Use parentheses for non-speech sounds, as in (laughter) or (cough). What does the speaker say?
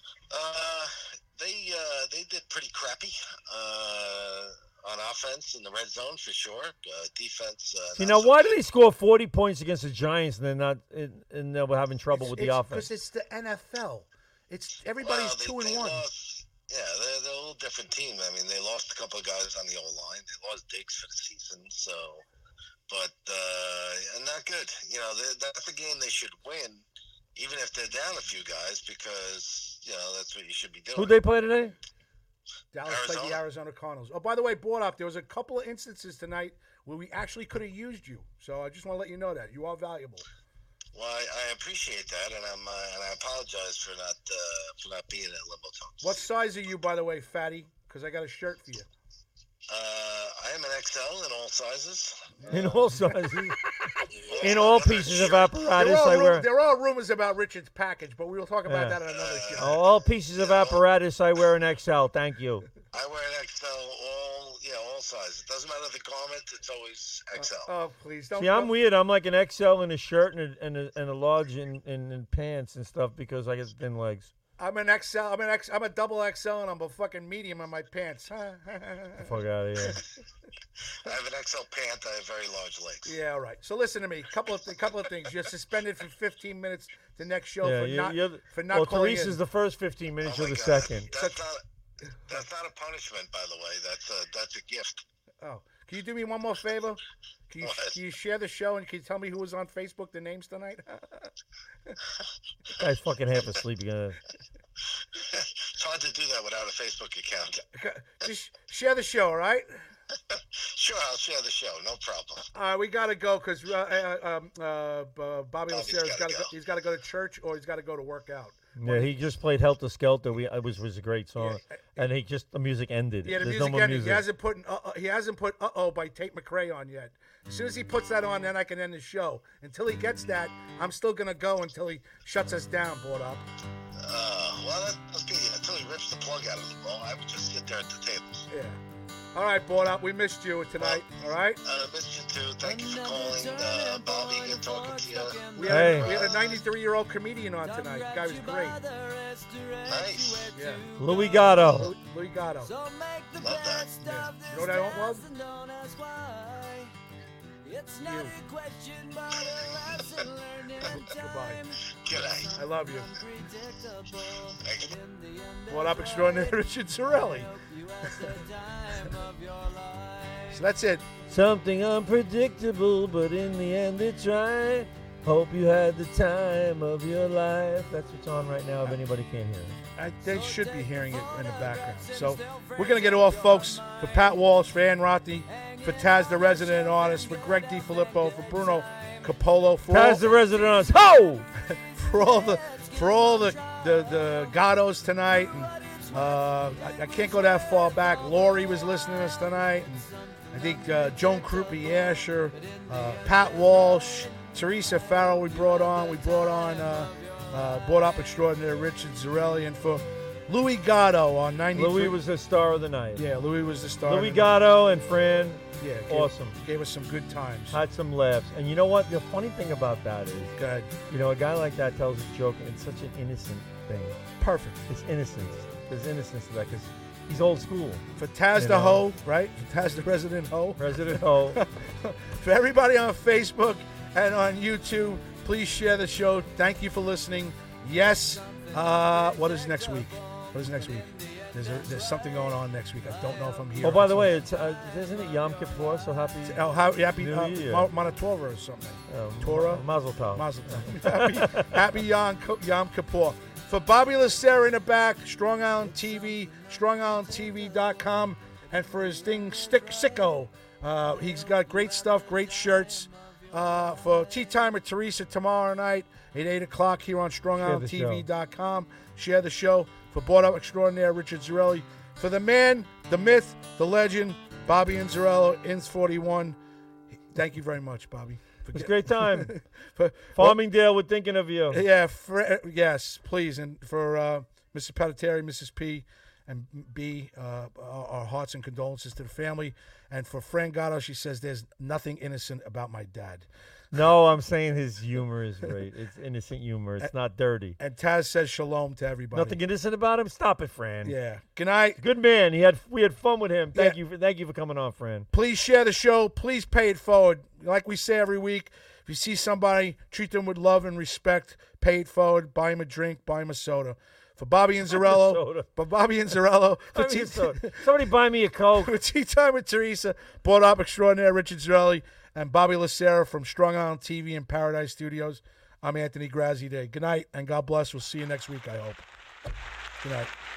Uh, they uh, they did pretty crappy uh, on offense in the red zone for sure. Uh, defense. Uh, See now, why do they score forty points against the Giants and they're not and, and they were having trouble with the offense? Because it's the NFL. It's everybody's Well, they- two and they one. lost- yeah, they're, they're a little different team. I mean, they lost a couple of guys on the O line. They lost Diggs for the season, so. But uh, and not good. You know, they- that's a game they should win, even if they're down a few guys, because you know that's what you should be doing. Who they play today? Dallas played the Arizona Cardinals. Oh, by the way, board up. There was a couple of instances tonight where we actually could have used you. So I just want to let you know that you are valuable. Well, I, I appreciate that, and I'm uh, and I apologize for not uh, for not being at Limbo Talk. What size are you, by the way, fatty? Because I got a shirt for you. Uh, I am an XL in all sizes. In Uh, (laughs) all sizes, in all pieces of apparatus, there, are I rum- wear there are rumors about Richard's package, but we will talk about Yeah. Oh. that on another show. all pieces of apparatus. I wear an XL. Thank you. I wear an XL all yeah all sizes. It doesn't matter the garment; it's always XL. Oh, please don't. See, I'm don't- weird. I'm like an XL in a shirt and a, and a, and a large in, in, in pants and stuff because I get thin legs. I'm an XL. I'm an X. I'm a double XL, and I'm a fucking medium on my pants. (laughs) Fuck out of here. I have an XL pant. I have very large legs. Yeah, all right. So listen to me. Couple of th- couple of things. You're suspended for 15 minutes. The next show yeah, for, you- not, you're the- for not well, calling Therese in. is the first 15 minutes. Oh you're my the God, that's- second. That's not, a, that's not a punishment, by the way. That's a that's a gift. (laughs) Oh, can you do me one more favor? Can you, can you share the show and can you tell me who was on Facebook, the names tonight? (laughs) Guy's fucking half asleep. You're gonna- It's hard to do that without a Facebook account. Just share the show, all right? Sure, I'll share the show. No problem. All right, we gotta go because uh, uh, um, uh, B- Bobby Lucera's got to go. He's got to go to church or he's got to go to work out. Yeah, he just played "Helter Skelter." We it was was a great song, and he just the music ended. Yeah, the There's music, no more ended. music. He hasn't put uh, he hasn't put uh oh by Tate McRae on yet. As soon as he puts that on, then I can end the show. Until he gets that, I'm still gonna go until he shuts us down. Board up. Uh, well, that must be until he rips the plug out of the ball. I would just sit there at the table. Yeah. All right, board up. We missed you tonight. All right. Uh, Mr. Two, thank you for calling. Uh, Bobby, good talking to you. We had, Hey. we had a 93 year old comedian on tonight. guy was great. Nice. Yeah. Louis Gatto. Lu- Louis Gatto. Yeah. You know what I don't love? You. (laughs) (laughs) Goodbye. I love you. What up, extraordinary Richard Sorelli? so that's it. Something unpredictable, but in the end it's right. Hope you had the time of your life. That's what's on right now. If anybody can hear it, I, they should be hearing it in the background. So we're going to get off, folks, for Pat Walsh, for Ann Rothy, for Taz, the resident artist, for Greg D. Filippo, for Bruno Capolo, for all- Taz the resident on. Ho! for all the for all the the, the Gattos tonight. And, uh, I, I can't go that far back. Lori was listening to us tonight. And I think uh, Joan Krupe Asher, uh, Pat Walsh, Teresa Farrell. We brought on. We brought on. Uh, uh, brought up extraordinary Richard Zarelli and for Louis Gatto on ninety. Louis was the star of the night. Yeah, Louis was the star. Louis of the night. Gatto and Fran. Yeah, gave- awesome. Gave us some good times. Had some laughs. And you know what? The funny thing about that is, Good. you know, a guy like that tells a joke, and it's such an innocent thing. Perfect. It's innocence. There's innocence to that because he's old school. For Taz You the know? Ho, right? (laughs) For Taz the Resident Ho. (laughs) Resident Ho. for everybody on Facebook and on YouTube, please share the show. Thank you for listening. Yes. Uh, what is next week? What is next week? There's, a, there's something going on next week. I don't know if I'm here. Oh, by the way, it's uh, isn't it Yom Kippur? So happy. Oh, how, happy New uh, Year. Ma- Manatora or something. Um, Torah? Mazel Tov. Mazel Tov. happy happy Yom, Ki- Yom Kippur. For Bobby Lacerda in the back, Strong Island TV, strongislandtv.com, and for his thing, Stick Sicko. Uh, he's got great stuff, great shirts. Uh, for Tea Time with Teresa tomorrow night at 8 o'clock here on strongislandtv.com. Share the show. For Board Up Extraordinaire, Richard Zarelli. For the man, the myth, the legend, Bobby Inzarello, Ins41. Thank you very much, Bobby. It was a (laughs) great time. For- Farmingdale, we're thinking of you. Yeah, for, yes, please, and for uh, Mr. Patateri, Mrs. P, and B, uh, our, our hearts and condolences to the family, and for Fran Gatto, she says there's nothing innocent about my dad. No, I'm saying his humor is great. It's innocent humor. (laughs) It's not dirty. And Taz says shalom to everybody. Nothing innocent about him. Stop it, Fran. Yeah. Good night. Good man. He had we had fun with him. Thank you for thank you for coming on, Fran. Please share the show. Please pay it forward. Like we say every week, if you see somebody, treat them with love and respect. Pay it forward. Buy him a drink. Buy him a soda. For Bobby and Zarello, soda. for Bobby and Zarello, for (laughs) Buy me tea, a soda. somebody buy me a coke. for (laughs) tea time with Teresa, brought up extraordinaire Richard Zarelli and Bobby Lacera from Strong Island TV and Paradise Studios. I'm Anthony Grazzi Day. Good night and God bless. We'll see you next week. I hope. Good night.